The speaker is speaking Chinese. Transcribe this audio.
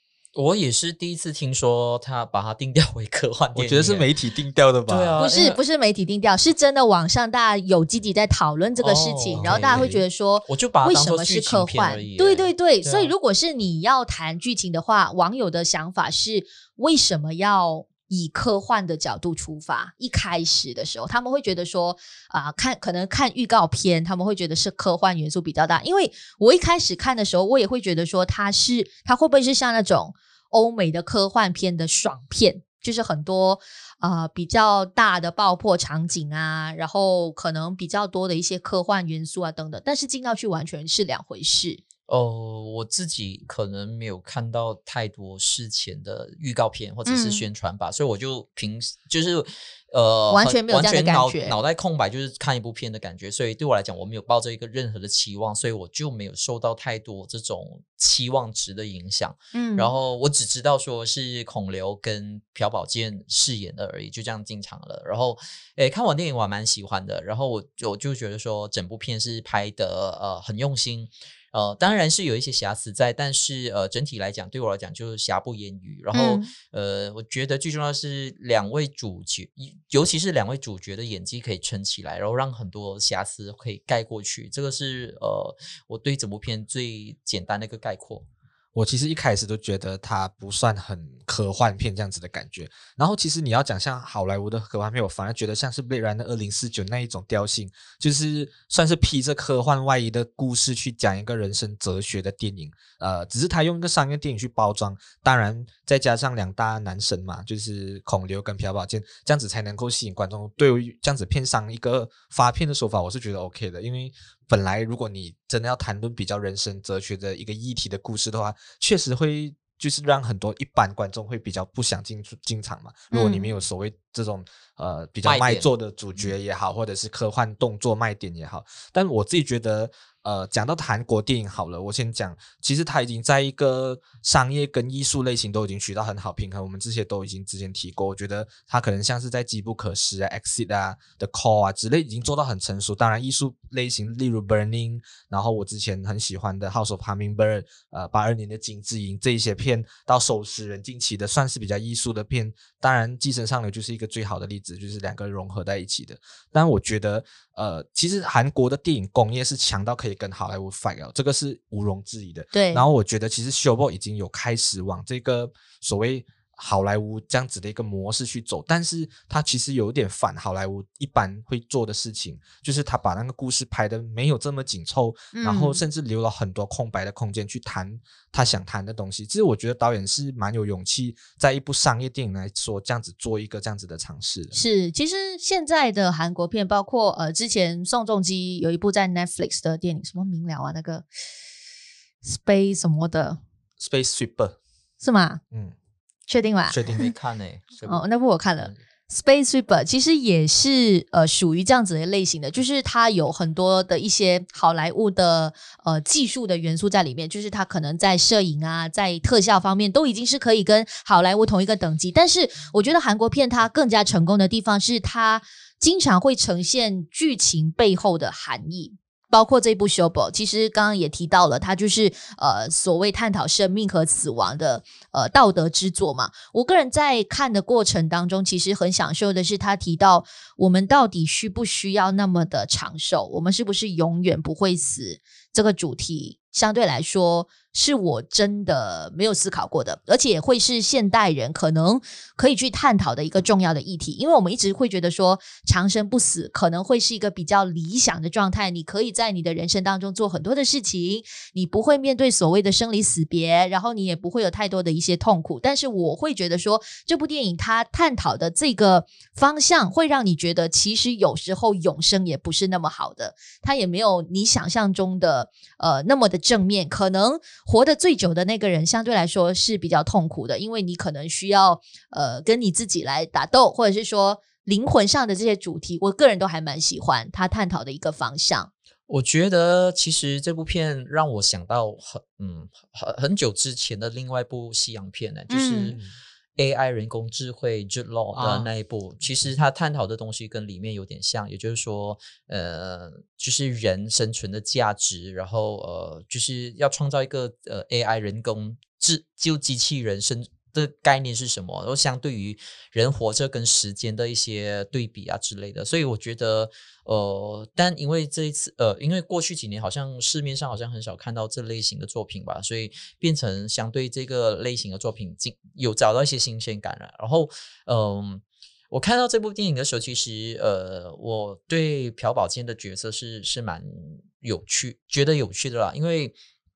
我也是第一次听说他把它定调为科幻电影，我觉得是媒体定调的吧？对啊，不是不是媒体定调，是真的网上大家有积极在讨论这个事情，哦、然后大家会觉得说，我就把它为什么是科幻？对对对，对啊、所以如果是你要谈剧情的话，网友的想法是为什么要以科幻的角度出发？一开始的时候，他们会觉得说啊、看可能看预告片，他们会觉得是科幻元素比较大。因为我一开始看的时候，我也会觉得说，它是它会不会是像那种。欧美的科幻片的爽片，就是很多啊、比较大的爆破场景啊，然后可能比较多的一些科幻元素啊等等，但是进到去完全是两回事。哦，我自己可能没有看到太多事前的预告片或者是宣传吧，嗯、所以我就凭就是呃完全没有这样的感觉，脑袋空白就是看一部片的感觉，所以对我来讲，我没有抱着一个任何的期望，所以我就没有受到太多这种期望值的影响。嗯，然后我只知道说是孔刘跟朴宝剑饰演的而已，就这样进场了。然后诶，看完电影我还蛮喜欢的，然后我我就觉得说整部片是拍的呃很用心。呃，当然是有一些瑕疵在，但是呃，整体来讲，对我来讲就是瑕不掩瑜。然后、嗯、呃，我觉得最重要的是两位主角，尤其是两位主角的演技可以撑起来，然后让很多瑕疵可以盖过去。这个是呃，我对整部片最简单的一个概括。我其实一开始都觉得它不算很科幻片这样子的感觉，然后其实你要讲像好莱坞的科幻片，我反而觉得像是《Blade Runner 的2049》那一种调性，就是算是披着科幻外衣的故事去讲一个人生哲学的电影。呃，只是他用一个商业电影去包装，当然再加上两大男神嘛，就是孔刘跟朴宝剑，这样子才能够吸引观众。对于这样子片商一个发片的手法，我是觉得 OK 的，因为。本来，如果你真的要谈论比较人生哲学的一个议题的故事的话，确实会就是让很多一般观众会比较不想进进场嘛。如果你没有所谓这种呃比较卖座的主角也好，或者是科幻动作卖点也好，但我自己觉得。呃，讲到韩国电影好了，我先讲，其实它已经在一个商业跟艺术类型都已经取到很好平衡。我们这些都已经之前提过，我觉得它可能像是在机不可失啊、Exit 啊、The Call 啊之类，已经做到很成熟。当然，艺术类型例如 Burning，然后我之前很喜欢的 House of Hummingbird，呃，八二年的金智英这一些片，到收尸人近期的算是比较艺术的片。当然，寄生上流就是一个最好的例子，就是两个融合在一起的。但我觉得。呃，其实韩国的电影工业是强到可以跟好莱坞 fight 哦，这个是毋庸置疑的。对。然后我觉得，其实 Boat 已经有开始往这个所谓。好莱坞这样子的一个模式去走，但是他其实有点反好莱坞一般会做的事情，就是他把那个故事拍的没有这么紧凑，嗯、然后甚至留了很多空白的空间去谈他想谈的东西。其实我觉得导演是蛮有勇气，在一部商业电影来说这样子做一个这样子的尝试。是，其实现在的韩国片，包括呃之前宋仲基有一部在 Netflix 的电影，什么明了啊？那个 Space 什么的，Space Sweeper 是吗？嗯。确定吗？确定没看呢、欸。哦，那部我看了。Space Sweeper 其实也是呃属于这样子的类型的，就是它有很多的一些好莱坞的呃技术的元素在里面，就是它可能在摄影啊，在特效方面都已经是可以跟好莱坞同一个等级。但是我觉得韩国片它更加成功的地方是它经常会呈现剧情背后的含义。包括这部《肖伯》，其实刚刚也提到了，它就是呃所谓探讨生命和死亡的呃道德之作嘛。我个人在看的过程当中，其实很享受的是他提到我们到底需不需要那么的长寿，我们是不是永远不会死这个主题。相对来说，是我真的没有思考过的，而且会是现代人可能可以去探讨的一个重要的议题。因为我们一直会觉得说，长生不死可能会是一个比较理想的状态，你可以在你的人生当中做很多的事情，你不会面对所谓的生离死别，然后你也不会有太多的一些痛苦。但是我会觉得说，这部电影它探讨的这个方向，会让你觉得其实有时候永生也不是那么好的，它也没有你想象中的呃那么的。正面可能活得最久的那个人，相对来说是比较痛苦的，因为你可能需要呃跟你自己来打斗，或者是说灵魂上的这些主题，我个人都还蛮喜欢他探讨的一个方向。我觉得其实这部片让我想到很嗯很很久之前的另外一部西洋片呢，就是。嗯 AI 人工智慧 Jude Law 的那一部，啊、其实他探讨的东西跟里面有点像，也就是说，呃，就是人生存的价值，然后呃，就是要创造一个呃 AI 人工智就机器人生。的概念是什么？然后相对于人活着跟时间的一些对比啊之类的，所以我觉得，呃，但因为这一次，呃，因为过去几年好像市面上好像很少看到这类型的作品吧，所以变成相对这个类型的作品，有找到一些新鲜感了。然后，嗯、我看到这部电影的时候，其实，呃，我对朴宝剑的角色是是蛮有趣，觉得有趣的啦，因为。